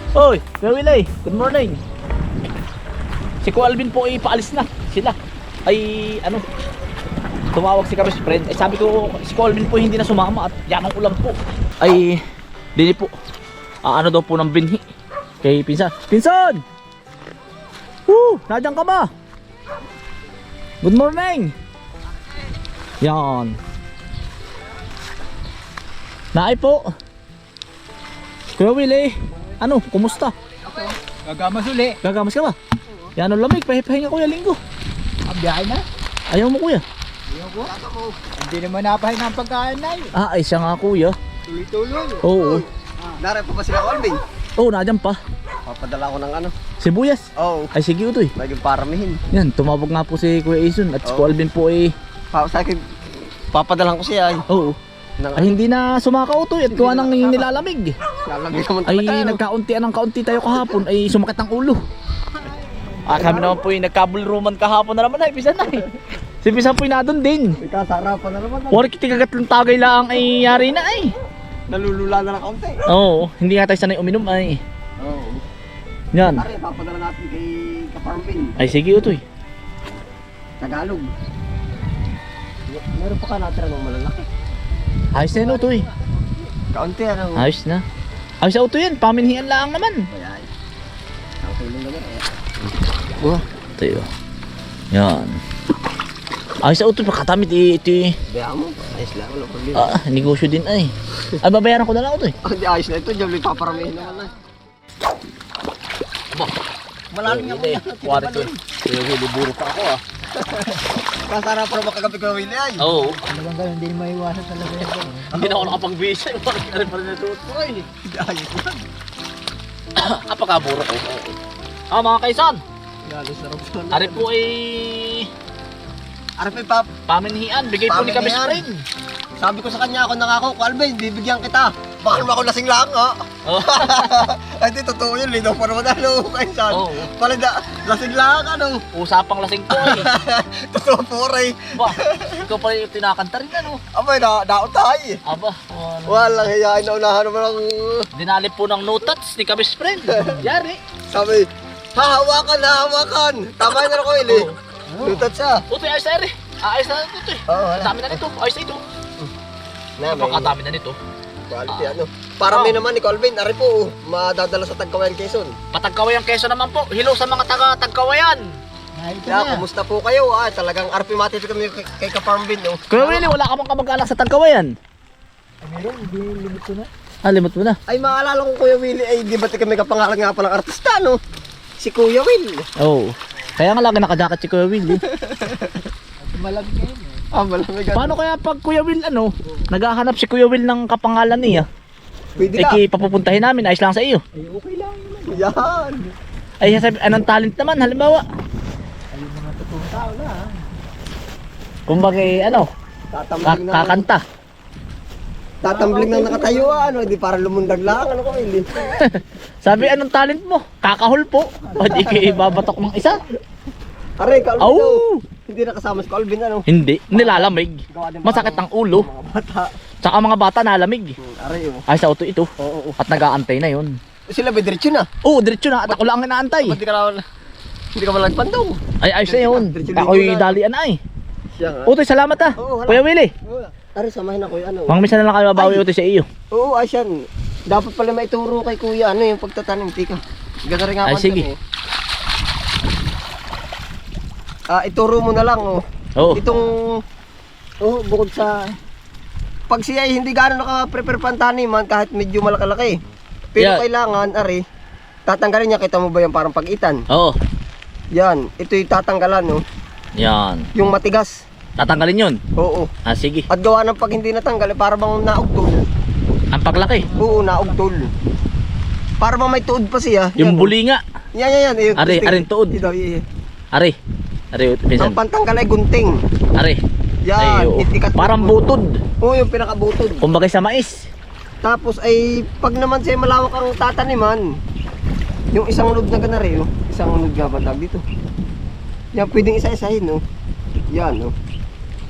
Oy, Willie, good morning. Si Kuya Alvin po ay paalis na. Sila. Ay, ano, tumawag si kami friend. Ay sabi ko, si Kuya Alvin po hindi na sumama at yamang ulam po. Ay, dili po. Ah, ano daw po ng binhi. Kay Pinsan. Pinsan! Woo! Nadyan ka ba? Good morning! Yan. Naay po. Kuya Willie, ano, kumusta? Gagamas uli. Gagamas ka ba? Yan ang lamig, pahipahinga kuya linggo. Ang biyahe na. Ayaw mo kuya? Ayaw ko. Hindi naman napahinga ang pagkain na yun. Ah, ay siya nga kuya. Tuloy-tuloy. Oo. Nare pa ba sila Colvin? Oo, oh, nadyan pa. Papadala ko ng ano. Sibuyas. Oo. Ay sige utoy. Naging paramihin. Yan, tumawag nga po si Kuya Ison at si. Kuya Alvin po ay... Pa sa akin, papadalan ko siya ay. Oo. Nang, Ay hindi na sumaka utoy at gawa nang nilalamig. lalagay naman Ay talaga. ano? nagkaunti ng kaunti tayo kahapon ay sumakit ang ulo. Ah, kami naman po yung nagkabulruman kahapon na naman ay pisan na eh. Si pisan po yung nadun din. Ikasarapan na naman. Wari kitigagat ng tagay lang ay yari na ay. Nalulula na ng kaunti. Oo, hindi nga tayo sanay uminom ay. Oo. Yan. Nare, papadala natin kay Kaparmbin. Ay sige utoy. Tagalog. Meron pa ka natira ng malalaki. Ayos na yun utoy. Kaunti ano. Ayos na. Ayos na utoy yan, paminhian lang naman. Ayan. Ang tulong naman. eh. Oh, tayo. Yan. Ayos na utoy, pakatamit eh, ito eh. Biya mo. Ayos lang. Wala problema. Ah, negosyo din ay. Ay, babayaran ko na lang utoy. Ah, di ayos na ito. Diyan may paparamihin naman na. Malalim nga po yan. Kuwari ko. Niliburo pa ako ah. Kasarapan na makagabi ko Willie ay. Oo. Talagang ganun, hindi maiwasan talaga yan. Hindi na ako nakapag-visa. Bakit na rin pa rin natutuloy? Di ayos lang. Apakaburo ko. Ah, mga kaisan. Lalo sarap sa Ari po ay Arap pap. paminhian. Bigay po ni kami spring. Sabi ko sa kanya ako nangako, Alvin, bibigyan kita. Baka naman ako lasing lang, ha? Oh. Ay, di, totoo yun, linaw pa naman, ano, kaisan. Oo. Pala da, lasing lang, ano. Usapang lasing po eh. Totoo po, Ray. Ba, ikaw pala yung tinakanta rin ano. Abay, na, nautay. Aba, ano. Walang hiyain na unahan naman ang, Dinali po ng no touch ni Kabis friend. Yari. sabi, hahawakan, hahawakan. Tama na ako, Ili. Lutat siya. Utoy, ayos na rin. Ah, ayos na ito eh. Oo, Ang dami na nito. Ayos na ito. Napakadami na nito. Quality, ano. Para may naman ni Colvin, ari po, madadala sa Tagkawayan, Quezon. Patagkawayan keso naman po. Hello sa mga taga Tagkawayan. Ah, ito Kaya, na. kumusta po kayo? Ah, talagang RP Mati kami kay, kay Kaparmbin, no? Kuya Willie, wala ka bang kamag-anak sa Tagkawayan? Meron, hindi limit ko na. Ah, limot mo na. Ay, maalala ko Kuya Willie, ay di ba kami kapangalan nga palang artista, no? Si Kuya Will. Oo. Kaya nga lagi nakajacket si Kuya Willie. At malamig ngayon eh. Ah, malamig. Paano kaya pag Kuya Will ano, naghahanap si Kuya Will ng kapangalan niya? Pwede Eh, ka. ki- papupuntahin namin, ayos lang sa iyo. Ay, okay lang yun. Yan. Ay, sabi, anong talent naman, halimbawa. Ay, yung mga totoong tao na. ah. Kumbaga, eh, ano, ka- Tatambling na. kakanta. Tatambling na nakatayo, ah, ano? Di para lumundag lang, ano ko, Willie? Sabi, anong talent mo? Kakahol po. O di kayo babatok ng isa? Aray, Calvin Au! Hindi nakasama si Calvin, ano? Hindi, nilalamig. Masakit ang ulo. Mga bata. Tsaka mga bata nalamig. Hmm, Aray, oh. Ay, sa auto ito. Oo, oo. At nag-aantay na yun. Sila ba diretso na? Oo, diretso na. At ako lang ang inaantay. Ba't di ka na, hindi ka malang pandong? Ay, ayos na yun. Na, Ako'y diretso na. dalian ay. Siya nga. Utoy, salamat ah. Oo. Kuya Willie. Aray, samahin ako yung ano. Mang misa na lang kayo mabawi utoy sa iyo. Oo, ay siyan. Dapat pala maituro kay kuya ano yung pagtatanim, tika. Ganda rin nga Ay, ako sige. eh. Ah, ituro mo na lang, oh. Oo. Itong, oh, bukod sa, pag siya ay hindi gano'n naka-prepare pantaniman kahit medyo malaki-laki. Pero Yeah. kailangan, ari, tatanggalin niya, kita mo ba yung parang pag-itan? Oo. Yan, ito yung tatanggalan, oh. Yan. Yung matigas. Tatanggalin yun. Oo. Ah, sige. At gawa ng pag hindi natanggal, eh, para bang naugtol. Ang paglaki. Oo, naugtol. Para bang may tuod pa siya. Yung Yan, oh. buli nga. Yan, yan, yan. Yung Ari, gunting. aring tuod. Ito, iya. Are. Are, Ang pinsan. pantanggal ay gunting. Are. Yan, Ay, itikat- Parang butod. Oo, yung pinakabutod. Kumbaga sa mais. Tapos ay, pag naman siya malawak ang tataniman, yung isang unod na ganari, oh. Isang unod nga ba dito? Yan, pwedeng isa-isahin, no? Yan, no?